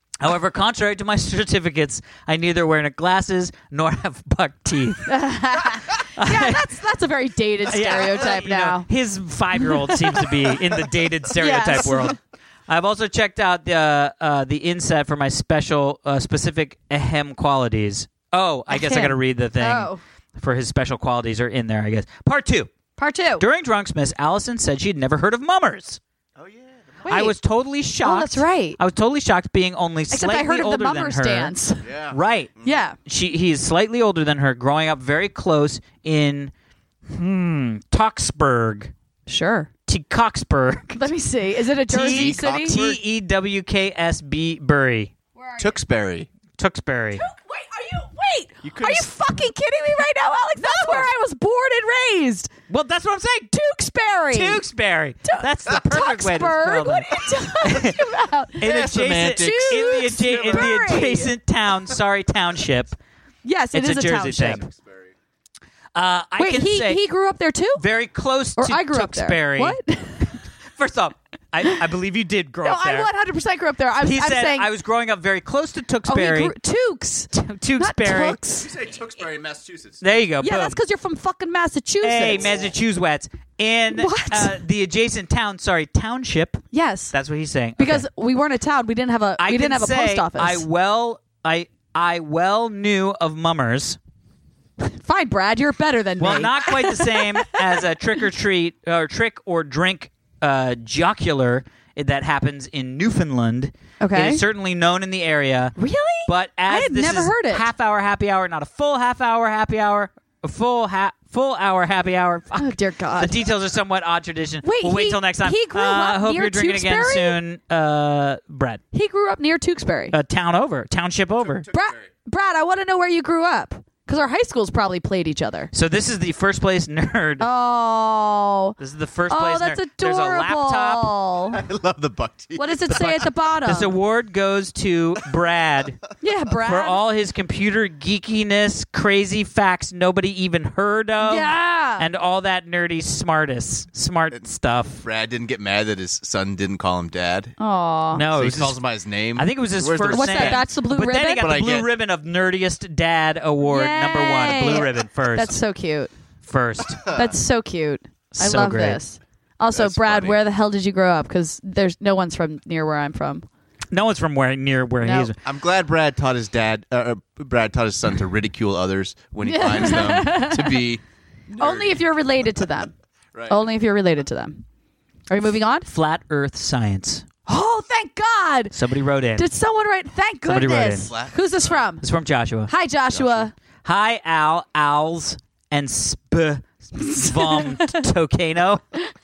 However, contrary to my certificates, I neither wear glasses nor have buck teeth. Yeah, that's that's a very dated stereotype You know, now. his five year old seems to be in the dated stereotype Yes. world. I've also checked out the uh, uh, the inset for my special uh, specific ahem qualities. Oh, I guess I Ahem. got to read the thing Oh. for his special qualities are in there. I guess part two. Part two. During Drunksmith, Allison said she'd never heard of mummers. Wait. Oh, I was totally shocked. that's right. I was totally shocked being only except slightly I heard of the older mummers than her. dance. yeah. Right. Yeah. She he is slightly older than her, growing up very close in hmm Toxburg. Sure. Coxburg. Let me see. Is it a Jersey T- city? T E W K S B Bury. Tewksbury. Tewksbury. Wait, are you wait? You are could've you s- fucking kidding me right now, Alex? That's where I was born and raised. Well, that's what I'm saying. Tewksbury. Tewksbury. That's the perfect way to spell Tucksburg. What them. are you talking about? In, adjacent, in, semantics. the adja- in the Tewksbury. adjacent town, sorry, township. yes, it it's is a Jersey township. thing. Uh, I Wait, can he say he grew up there too, very close or to I grew up there. Tewksbury. What? no, First off, I, I believe you did grow up I there. 100 percent grew up there. I'm, he I'm said saying I was growing up very close to oh, he Tewksbury. grew, Tukes. Not Tewksbury. Tooks. You say Tewksbury, Massachusetts. There you go. Yeah, boom. that's because you're from fucking Massachusetts. Hey, Massachusetts. In What? Uh, the adjacent town, sorry, township. Yes, That's what he's saying. because Okay. we weren't a town. We didn't have a. I we didn't can have a say post office. I well, I I well knew of mummers. Fine, Brad, you're better than Well, me. not quite the same as a trick or treat or trick or drink uh, jocular that happens in Newfoundland. Okay. it is certainly known in the area. really. But as I had this never is heard it. half hour happy hour, not a full half hour happy hour, a full ha- full hour happy hour. Fuck. Oh, dear God. The details are somewhat odd tradition. Wait, we'll wait he- till next time. he grew uh, up hope near you're drinking again soon, uh, Brad. he grew up near Tewksbury. A town over, township over. Brad, Brad, I want to know where you grew up because our high schools probably played each other. So this is the first place nerd. Oh, This is the first oh, place that's nerd. adorable. There's a laptop. I love the buck teeth. What does it say at the bottom? This award goes to Brad yeah, Brad. for all his computer geekiness, crazy facts nobody even heard of, Yeah. and all that nerdy smartest smart stuff. Brad didn't get mad that his son didn't call him dad. Aw. No, so Oh, it he was calls his, him by his name. I think it was his Where's the first. What's that? name. That's the blue but Then ribbon? he got But the I blue get- ribbon of nerdiest dad award number one. Yay. Blue ribbon first. That's so cute. first. That's so cute. I So love great. this. Also, That's Brad, funny. where the hell did you grow up? Because there's no one's from near where I'm from. No one's from where near where No. he is. I'm glad Brad taught his dad, uh, uh, Brad taught his son to ridicule others when he finds them to be. Only if you're related to them. Right. Only if you're related to them. Are we moving on? Flat Earth science. Oh, thank God! Somebody wrote in. Did someone write? Thank Somebody wrote goodness. in. Who's this from? it's from Joshua. Hi, Joshua. Hi, Al, Owls, and Sp Vom Tocano.